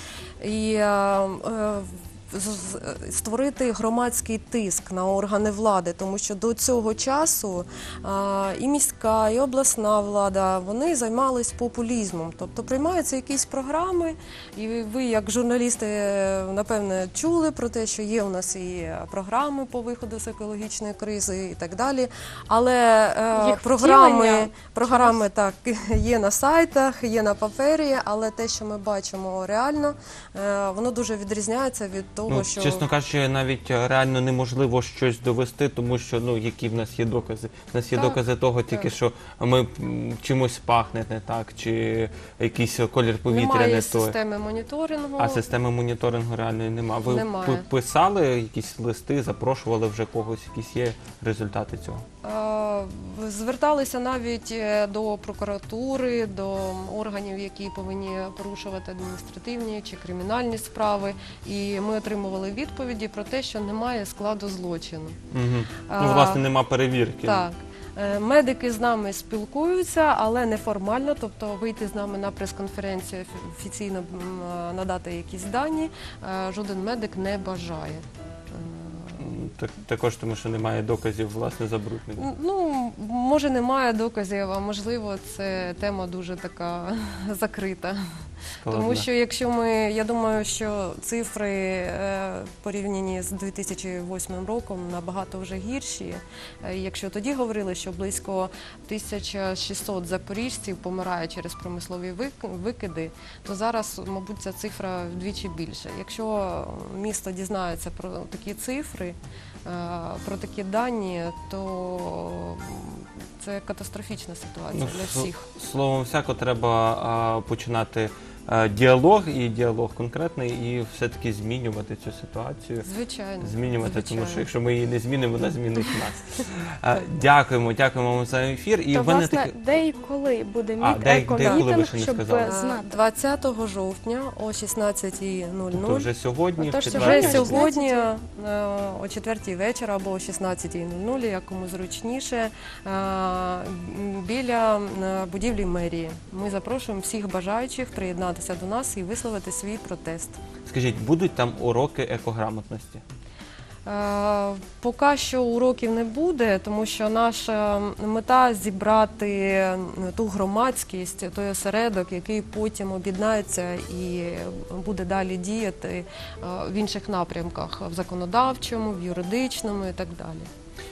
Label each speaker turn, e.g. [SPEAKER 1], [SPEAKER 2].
[SPEAKER 1] і е, е, створити громадський тиск на органи влади, тому що до цього часу і міська, і обласна влада вони займались популізмом. Тобто приймаються якісь програми, і ви, як журналісти, е, напевне, чули про те, що є у нас і програми по виходу з екологічної кризи і так далі. Але е,
[SPEAKER 2] Їх
[SPEAKER 1] програми, програми так є на сайтах, є на папері, але те, що ми бачимо реально, е, воно дуже відрізняється від того,
[SPEAKER 3] Ну,
[SPEAKER 1] що
[SPEAKER 3] чесно кажучи, навіть е, реально неможливо щось довести, тому що ну які в нас є докази. В нас є
[SPEAKER 1] Так,
[SPEAKER 3] докази того, тільки
[SPEAKER 1] так.
[SPEAKER 3] що ми чимось пахне не так, чи якийсь колір повітря
[SPEAKER 1] немає
[SPEAKER 3] не той.
[SPEAKER 1] системи моніторингу.
[SPEAKER 3] А системи моніторингу реальної немає. Ви
[SPEAKER 1] Немає.
[SPEAKER 3] писали якісь листи, запрошували вже когось, якісь є результати цього.
[SPEAKER 1] Е, Е, Зверталися навіть е, до прокуратури, до органів, які повинні порушувати адміністративні чи кримінальні справи. І ми отримували відповіді про те, що немає складу злочину. А,
[SPEAKER 3] Ну, власне, нема перевірки.
[SPEAKER 1] Так. Е, Медики з нами спілкуються, але неформально, тобто вийти з нами на прес-конференцію офіційно надати якісь дані. е, Жоден медик не бажає.
[SPEAKER 3] Так, також тому, що немає доказів власне забруднення.
[SPEAKER 1] Ну, може, немає доказів, а можливо, це тема дуже така закрита. Тому що якщо ми, я думаю, що цифри е, порівняні з 2008 роком набагато вже гірші. Е, Якщо тоді говорили, що близько 1600 запоріжців помирає через промислові вик- викиди, то зараз, мабуть, ця цифра вдвічі більше. Якщо місто дізнається про такі цифри, е, про такі дані, то це катастрофічна ситуація для
[SPEAKER 3] с-
[SPEAKER 1] всіх.
[SPEAKER 3] Словом, всяко треба а, починати а, діалог і діалог конкретний, і все-таки змінювати цю ситуацію.
[SPEAKER 1] Звичайно.
[SPEAKER 3] Змінювати,
[SPEAKER 1] звичайно.
[SPEAKER 3] тому що якщо ми її не змінимо, вона змінить нас. А, Дякуємо, дякуємо вам за ефір. І
[SPEAKER 2] То,
[SPEAKER 3] в мене
[SPEAKER 2] власне,
[SPEAKER 3] таке-
[SPEAKER 2] де і коли буде
[SPEAKER 3] А, де- де і коли ви ще не
[SPEAKER 2] щоб
[SPEAKER 3] сказали?
[SPEAKER 2] е,
[SPEAKER 1] Е,
[SPEAKER 2] знати.
[SPEAKER 1] 20 жовтня о 16.00.
[SPEAKER 3] тобто вже сьогодні, в
[SPEAKER 2] Отож,
[SPEAKER 3] четвер.
[SPEAKER 1] Вже
[SPEAKER 2] Сьогодні о
[SPEAKER 1] сьогодні е, о 4 вечора або о 16.00, як кому зручніше, е, біля е, будівлі мерії. Ми запрошуємо всіх бажаючих приєднатися до нас і висловити свій протест.
[SPEAKER 3] Скажіть, будуть там уроки екограмотності?
[SPEAKER 1] Е, Поки що уроків не буде, тому що наша мета зібрати ту громадськість, той осередок, який потім об'єднається і буде далі діяти е, в інших напрямках в законодавчому, в юридичному і так далі.